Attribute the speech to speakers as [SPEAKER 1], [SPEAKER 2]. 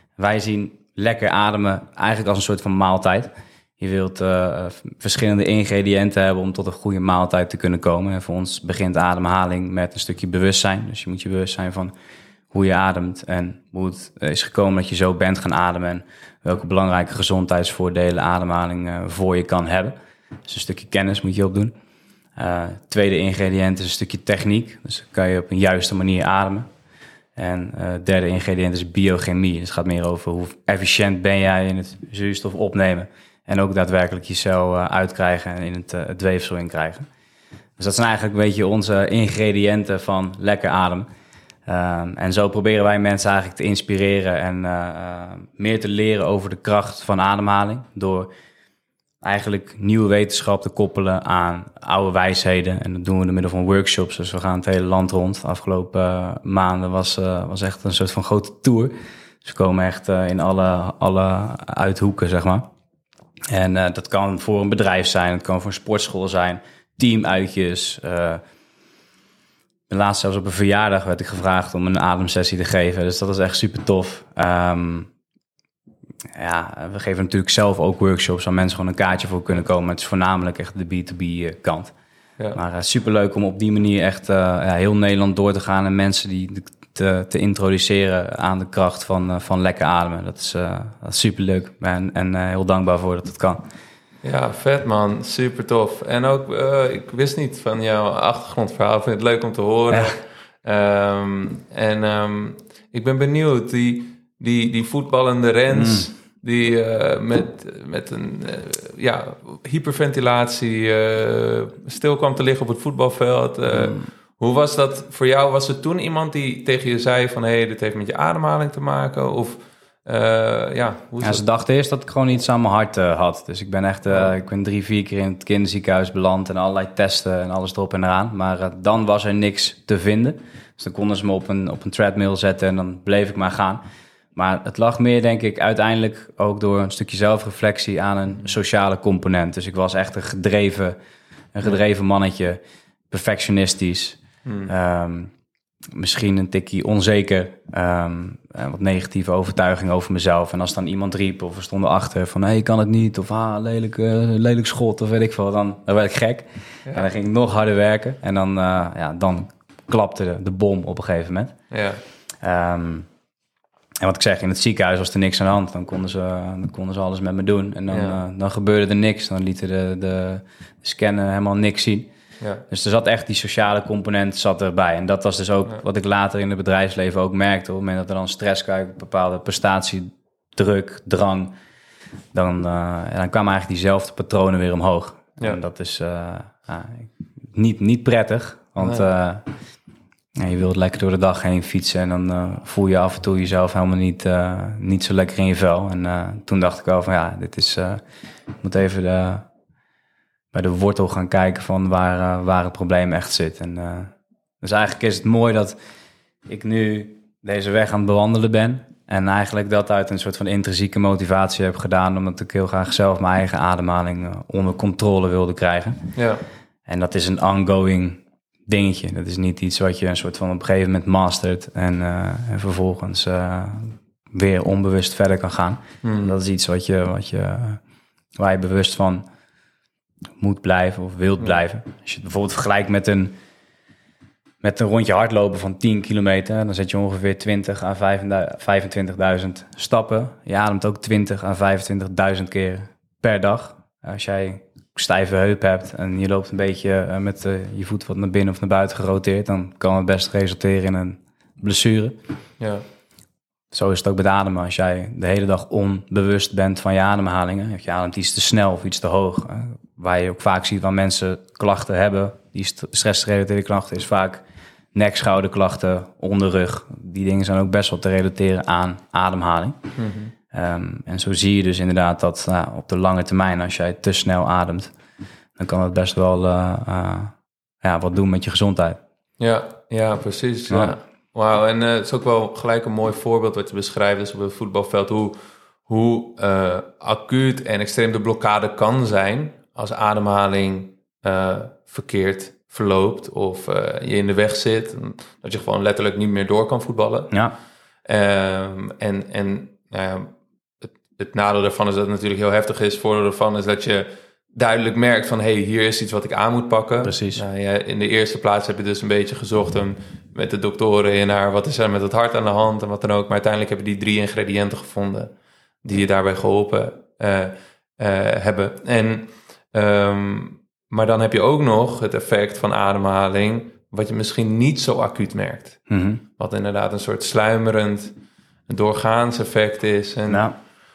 [SPEAKER 1] Wij zien lekker ademen eigenlijk als een soort van maaltijd. Je wilt uh, verschillende ingrediënten hebben om tot een goede maaltijd te kunnen komen. En voor ons begint ademhaling met een stukje bewustzijn. Dus je moet je bewust zijn van hoe je ademt en hoe het is gekomen dat je zo bent gaan ademen. En welke belangrijke gezondheidsvoordelen ademhaling uh, voor je kan hebben. Dus een stukje kennis moet je opdoen. Uh, tweede ingrediënt is een stukje techniek. Dus kan je op een juiste manier ademen. En uh, derde ingrediënt is biochemie. Dus het gaat meer over hoe efficiënt ben jij in het zuurstof opnemen en ook daadwerkelijk je cel uh, uitkrijgen en in het, uh, het weefsel in krijgen. Dus dat zijn eigenlijk een beetje onze ingrediënten van lekker adem. Um, en zo proberen wij mensen eigenlijk te inspireren en uh, meer te leren over de kracht van ademhaling. Door eigenlijk nieuwe wetenschap te koppelen aan oude wijsheden. En dat doen we door middel van workshops. Dus we gaan het hele land rond. De afgelopen maanden was, uh, was echt een soort van grote tour. Dus we komen echt in alle, alle uithoeken, zeg maar. En dat kan voor een bedrijf zijn, het kan voor een sportschool zijn, teamuitjes. laatst zelfs op een verjaardag werd ik gevraagd om een ademsessie te geven. Dus dat is echt super tof. Um, ja, we geven natuurlijk zelf ook workshops waar mensen gewoon een kaartje voor kunnen komen. Het is voornamelijk echt de B2B eh, kant. Ja. Maar uh, superleuk om op die manier echt uh, ja, heel Nederland door te gaan en mensen die te, te introduceren aan de kracht van, van lekker ademen. Dat is, dat is superleuk en, en heel dankbaar voor dat het kan.
[SPEAKER 2] Ja, vet man. Super tof. En ook, ik wist niet van jouw achtergrondverhaal. Ik vind het leuk om te horen. Ehm, en um, ik ben benieuwd, die die, die voetballende Rens, mm. die uh, met, met een uh, ja, hyperventilatie uh, stil kwam te liggen op het voetbalveld. Mm. Hoe was dat voor jou? Was er toen iemand die tegen je zei van... hé, hey, dit heeft met je ademhaling te maken? Of ja, hoe
[SPEAKER 1] ja, ze dachten eerst dat ik gewoon iets aan mijn hart had. Dus ik ben echt ik ben drie, vier keer in het kinderziekenhuis beland... en allerlei testen en alles erop en eraan. Maar dan was er niks te vinden. Dus dan konden ze me op een, op een treadmill zetten en dan bleef ik maar gaan... Maar het lag meer, denk ik, uiteindelijk ook door een stukje zelfreflectie aan een sociale component. Dus ik was echt een gedreven, een gedreven mannetje, perfectionistisch. Hmm. Ehm, misschien een tikkie onzeker, um, wat negatieve overtuiging over mezelf. En als dan iemand riep of we stonden achter van... hé, hey, kan het niet, of ah, lelijk, uh, lelijk schot, of weet ik veel, dan, dan werd ik gek. En dan ging ik nog harder werken. En dan, uh, ja, dan klapte de, de, bom op een gegeven moment. Ja. Um, en wat ik zeg, in het ziekenhuis was er niks aan de hand. Dan konden ze, dan konden ze alles met me doen. En dan, uh, dan gebeurde er niks. Dan lieten de, de, scannen helemaal niks zien. Ja. Dus er zat echt die sociale component zat erbij. En dat was dus ook wat ik later in het bedrijfsleven ook merkte. Op het moment dat er dan stress kwam, bepaalde prestatiedruk, drang... dan, uh, dan kwamen eigenlijk diezelfde patronen weer omhoog. En dat is uh, niet, niet prettig, want... Ja, je wilt lekker door de dag heen fietsen en dan voel je af en toe jezelf helemaal niet, niet zo lekker in je vel. En toen dacht ik wel van ja, dit is, ik moet even de, bij de wortel gaan kijken van waar, waar het probleem echt zit. En, dus eigenlijk is het mooi dat ik nu deze weg aan het bewandelen ben. En eigenlijk dat uit een soort van intrinsieke motivatie heb gedaan, omdat ik heel graag zelf mijn eigen ademhaling onder controle wilde krijgen. Ja. En dat is een ongoing dingetje. Dat is niet iets wat je een soort van op een gegeven moment mastert en, uh, en vervolgens uh, weer onbewust verder kan gaan. Hmm. Dat is iets wat je, wat je, waar je bewust van moet blijven of wilt blijven. Als je het bijvoorbeeld vergelijkt met een, met een rondje hardlopen van 10 kilometer, dan zet je ongeveer 20 à 25.000 stappen. Je ademt ook 20 à 25.000 keer per dag. Als jij stijve heup hebt en je loopt een beetje eh, met uh, je voet wat naar binnen of naar buiten geroteerd, dan kan het best resulteren in een blessure. Ja. Zo is het ook met ademen. Als jij de hele dag onbewust bent van je ademhalingen, je ademt iets te snel of iets te hoog, waar je ook vaak ziet waar mensen klachten hebben, die stressgerelateerde klachten, is vaak nek, schouderklachten, onderrug. Die dingen zijn ook best wel te relateren aan ademhaling. Mm Ehm, en zo zie je dus inderdaad dat nou, op de lange termijn, als jij te snel ademt, dan kan het best wel uh, uh, ja, wat doen met je gezondheid.
[SPEAKER 2] Ja, ja precies. Ja. Wauw, en uh, het is ook wel gelijk een mooi voorbeeld wat je beschrijft, dus op het voetbalveld, hoe, hoe acuut en extreem de blokkade kan zijn als ademhaling verkeerd verloopt of je in de weg zit, dat je gewoon letterlijk niet meer door kan voetballen. Ja. Um, en en nou het nadeel daarvan is dat het natuurlijk heel heftig is. Het voordeel daarvan is dat je duidelijk merkt van... hé, hey, hier is iets wat ik aan moet pakken.
[SPEAKER 1] Precies.
[SPEAKER 2] Nou, ja, in de eerste plaats heb je dus een beetje gezocht... Met de doktoren in naar wat is er met het hart aan de hand en wat dan ook. Maar uiteindelijk heb je die drie ingrediënten gevonden... die je daarbij geholpen uh, hebben. En, um, maar dan heb je ook nog het effect van ademhaling... wat je misschien niet zo acuut merkt. Mm -hmm. Wat inderdaad een soort sluimerend... doorgaans effect is. En, nou